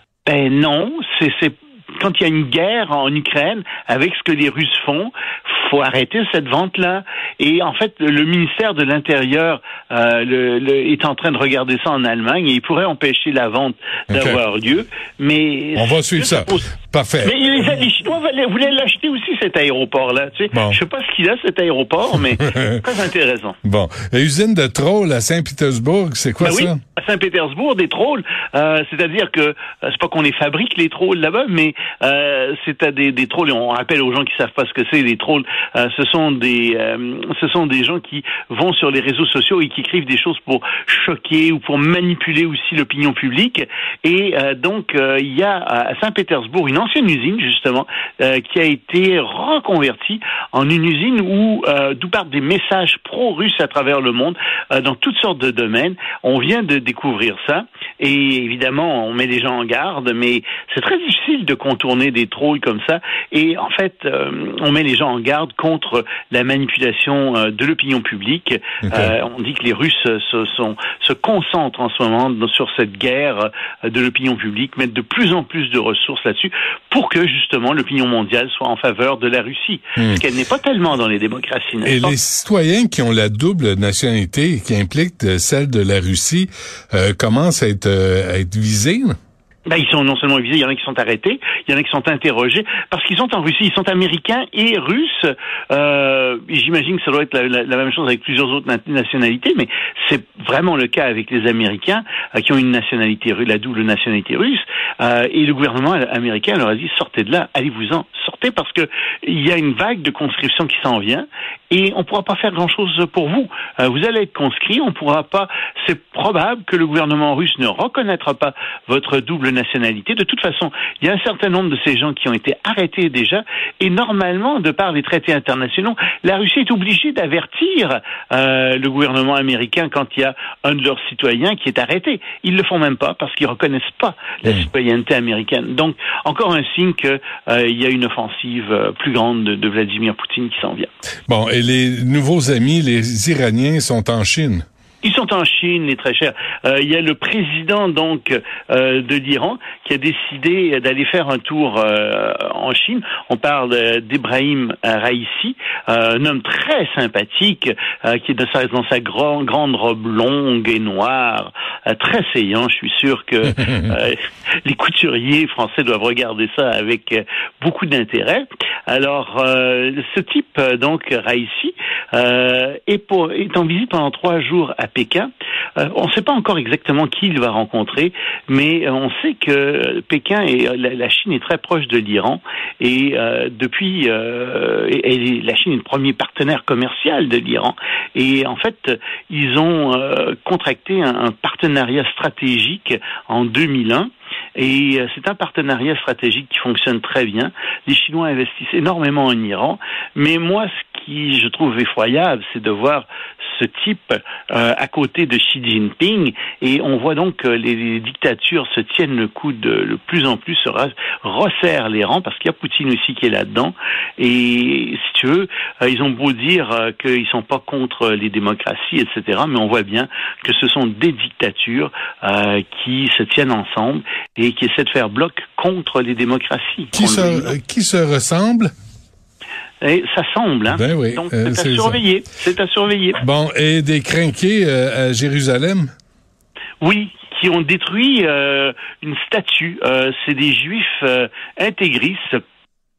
Ben non, c'est c'est quand il y a une guerre en Ukraine avec ce que les Russes font, faut arrêter cette vente-là. Et en fait, le ministère de l'Intérieur le, est en train de regarder ça en Allemagne et il pourrait empêcher la vente d'avoir lieu. Mais on va suivre ça. Parfait. Mais les, Chinois voulaient l'acheter aussi cet aéroport-là. Tu sais, je sais pas ce qu'il a cet aéroport, mais très intéressant. Bon, usine de trolls à Saint-Pétersbourg, c'est quoi ben ça? À Saint-Pétersbourg, des trolls, euh, c'est-à-dire que euh, c'est pas qu'on les fabrique les trolls là-bas, mais euh, c'est à des, des trolls. On rappelle aux gens qui savent pas ce que c'est les trolls. Euh, ce sont des, euh, ce sont des gens qui vont sur les réseaux sociaux et qui écrivent des choses pour choquer ou pour manipuler aussi l'opinion publique. Et donc il y a à Saint-Pétersbourg une ancienne usine justement euh, qui a été reconvertie en une usine où euh, d'où partent des messages pro-russes à travers le monde euh, dans toutes sortes de domaines. On vient de découvrir ça et évidemment on met les gens en garde, mais c'est très difficile de contourner des trolls comme ça. Et en fait, on met les gens en garde contre la manipulation de l'opinion publique. on dit que les Russes se, sont, se concentrent en ce moment sur cette guerre de l'opinion publique, mettent de plus en plus de ressources là-dessus pour que justement l'opinion mondiale soit en faveur de la Russie, hmm. ce qu'elle n'est pas tellement dans les démocraties. Et les citoyens qui ont la double nationalité, qui implique celle de la Russie, euh, commencent à être, euh, être visés. Ben, ils sont non seulement visés, il y en a qui sont arrêtés, il y en a qui sont interrogés, parce qu'ils sont en Russie, ils sont américains et russes. Euh, J'imagine que ça doit être la, même chose avec plusieurs autres nationalités, mais c'est vraiment le cas avec les Américains euh, qui ont une nationalité la double nationalité russe. Euh, et le gouvernement américain leur a dit sortez de là, allez-vous-en, sortez parce que il y a une vague de conscription qui s'en vient et on pourra pas faire grand-chose pour vous. Euh, vous allez être conscrit, on pourra pas. C'est probable que le gouvernement russe ne reconnaîtra pas votre double nationalité. De toute façon, il y a un certain nombre de ces gens qui ont été arrêtés déjà, et normalement, de par les traités internationaux, la Russie est obligée d'avertir euh, le gouvernement américain quand il y a un de leurs citoyens qui est arrêté. Ils le font même pas parce qu'ils reconnaissent pas la mmh. citoyenneté américaine. Donc, encore un signe qu'il euh, y a une offensive euh, plus grande de, de Vladimir Poutine qui s'en vient. Bon, et les nouveaux amis, les Iraniens, sont en Chine. Ils sont en Chine, les très chers. Euh, il y a le président donc euh, de l'Iran qui a décidé d'aller faire un tour euh, en Chine. On parle d'Ibrahim Raisi, un homme très sympathique qui est dans sa, grande robe longue et noire, très saillant. Je suis sûr que les couturiers français doivent regarder ça avec beaucoup d'intérêt. Alors, ce type donc Raisi est, pour, est en visite pendant trois jours à Pékin. Euh, on ne sait pas encore exactement qui il va rencontrer, mais euh, on sait que Pékin et euh, la, Chine est très proche de l'Iran. Et depuis la Chine est le premier partenaire commercial de l'Iran. Et en fait ils ont contracté un, partenariat stratégique en 2001 et c'est un partenariat stratégique qui fonctionne très bien. Les Chinois investissent énormément en Iran, mais moi, ce qui je trouve effroyable, c'est de voir ce type euh, à côté de Xi Jinping. Et on voit donc que les, dictatures se tiennent le coup de le plus en plus se resserrent les rangs parce qu'il y a Poutine aussi qui est là-dedans. Et si tu veux euh, ils ont beau dire euh, qu'ils sont pas contre les démocraties etc mais on voit bien que ce sont des dictatures qui se tiennent ensemble et qui essaient de faire bloc contre les démocraties qui se, qui se ressemblent et ça semble, hein? Ben oui, Donc, c'est à surveiller. C'est à surveiller. Bon, et des crinqués euh, à Jérusalem? Oui, qui ont détruit euh, une statue. Euh, c'est des juifs intégristes